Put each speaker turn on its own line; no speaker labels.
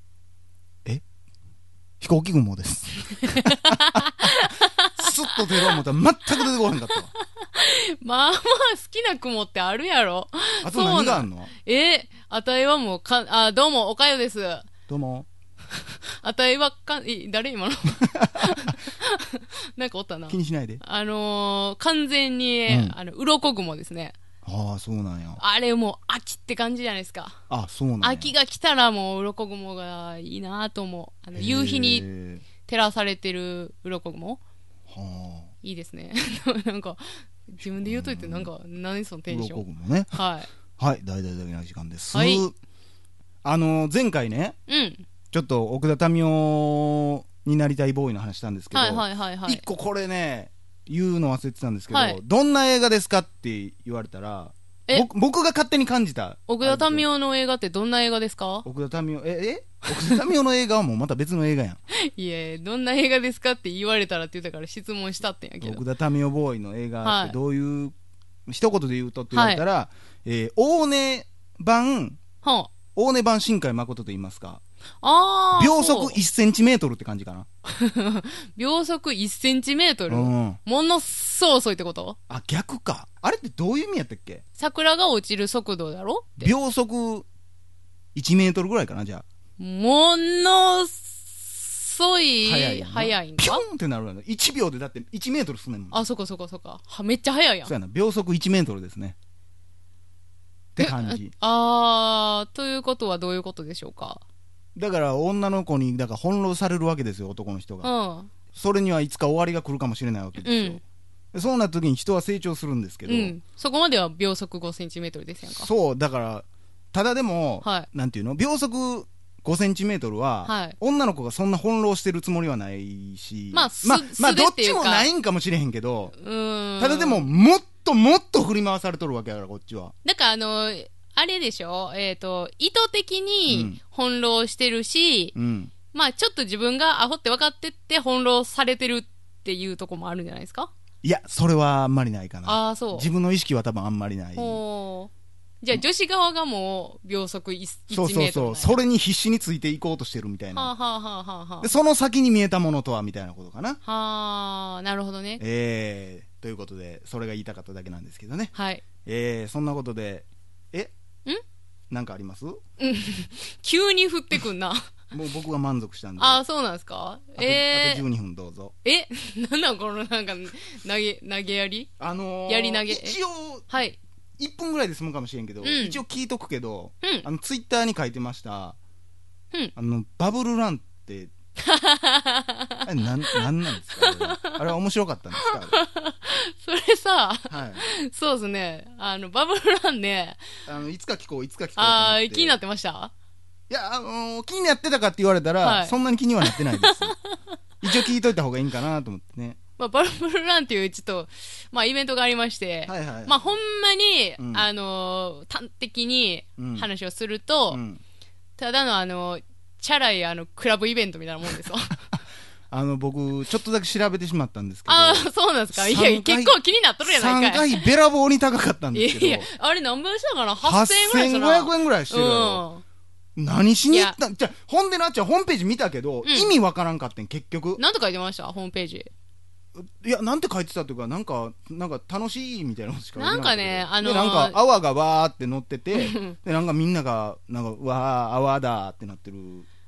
え飛行機雲 です。スッと出ろ思ったら全く出てこへんかったわ。
まあまあ、好きな雲ってあるやろ。
あと何があんの
え、あたいはもうか、あ、どうも、おかよです。
どうも。
あたいはか、え、誰今のなんかおったな
気。にしないで。
あのー、完全に、
うん
あの、鱗雲ですね。
ああ、そうなんや。
あれもう秋って感じじゃないですか。
あ、そうなんや。
秋が来たらもう鱗雲がいいなと思う。あの、夕日
へ
に
ー。
照らされてる鱗雲
はい
いですね。 なんか、自分で言うといてなんか、何その
あ。
テンシ
鱗
ョン。
雲ね。
はい。
はい、大々的な時間です。
はい
あのー、前回ね、
うん。
ちょっと奥田民生になりたいボーイの話したんですけど、
はいはいはいはい
一。個これね言うの忘れてたんですけど、
はい
どんな映画ですかって言われたら
え
僕僕が勝手に感じた
奥田民生の映画ってどんな映画ですか
奥田民生ええ奥田民生の映画はもうまた別の映画 やん
いえ、どんな映画ですかって言われたらって言ったから質問したってんやけど。
奥田民生ボーイの映画っ
は
て
い
どういう、一言で言うとって言われたら、えー大根版
は
大根版新海誠と言いますか
あ。あー
秒速
そう
1センチメートルって感じかな
秒速1センチメートル。
うん
ものっそう遅いってこと
あ逆かあれってどういう意味やったっけ
桜が落ちる速度だろ
秒速1メートルぐらいかなじゃあ
ものっそい
早いよな
早いん
ピョ
か
ンってなるやろ1秒でだって1メートル進むねんもん
あ、そっかそっかそっか。はめっちゃ早いやん
そう。やな秒速1メートルですねって感じ
あー、ということはどういうことでしょうか
だから女の子にだから翻弄されるわけですよ男の人
う
が
ん。
それにはいつか終わりが来るかもしれないわけですよ、
うん
でそうなった時に人は成長するんですけ
う
ど、
ん。そこまでは秒速5センチメートルですやんか。
そうだからただでも、
は
なんていうの秒速5センチメートルは、
はい
女の子がそんな翻弄してるつもりはないし
まあす
まあまあ
素手
どっ
ってい
ち
う
も
か
ないんかもしれへんけど
うーん。
ただでももっともっと振り回されとるわけやからこっちは
なんかあの、あれでしょえっ、と、意図的
うん
に翻弄してるし、
うん
まあちょっと自分がアホって分かってって翻弄されてるっていうとこもあるんじゃないですか
いや、それはあんまりないかな。
ああー、そう。
自分の意識は多分あんまりない。そ
ほうじゃあ女子側がもう秒速 1,
う
1
そう
メートル
そう。
なんや
それに必死についていこうとしてるみたい
はあ、
な。
はあはあはあは
で、その先に見えたものとは、みたいなことかな。
あ、はあ、なるほどね。
えー、ということで、それが言いたかっただけなんですけどね。
はい。
えー、そんなことで、え
ん
なんかありますも
急に降ってくんな。
う僕が満足したんで。
ああ、
あ
そうなんですか
と、
え
あ
ー
と12分どうぞ。
え、 なんなんこのなんか、投げ、投げやり
あのー、
やり投げ
一応、
はい。
1分ぐらいで済むかもしれんけど、
うん
一応聞いとくけど、
うん
あの、ツイッターに書いてました、
うん
あの、バブルランって、あれなん、なんなんですかあれはあれは面白かったんですか
それさ、
あれはい。
そうですね。あの、バブルランね、
あの、いつか聞こう、いつか聞こうと思
あ
って。。
ー気になっててました
いや、あのー気になってたかって言われたら、
はい
そんなに気にはなってないです。一応聞いといた方がいいんかなと思ってね。
まあ、バブルランっていう、ちょっと、まあ、イベントがありまして、
はいはい。
まあ、ほんまに、
うん
あのー端的に
うん
話をすると、
うん
ただの、あのーチャラい、あの、クラブイベントみたいなもんです よ。
あの、僕、ちょっとだけ調べてしまったんですけど、
ああ、そうなんですか。いや、
三回
結構気になっとるやない
3
かい。
回べらぼうに高かったん
い
で
や
すけど、
いや、あれ何倍したかな ?8000 円ぐらいしたな。
8500円ぐらいしてるやろ。
うん。
何しに行ったじゃあほんでなっちゃんホームページ見たけど、
うん
意味わからんかってん、結局。
なんて書いてましたホームページ。
いや、なんて書いてたというか、なんか、なんか楽しいみたいなのしか
なんかね
書いて
あのー
なかったけどでなんか泡がわーって乗って て
うん、
で、なんかみんなが、なんか、わー、泡だーってなってる。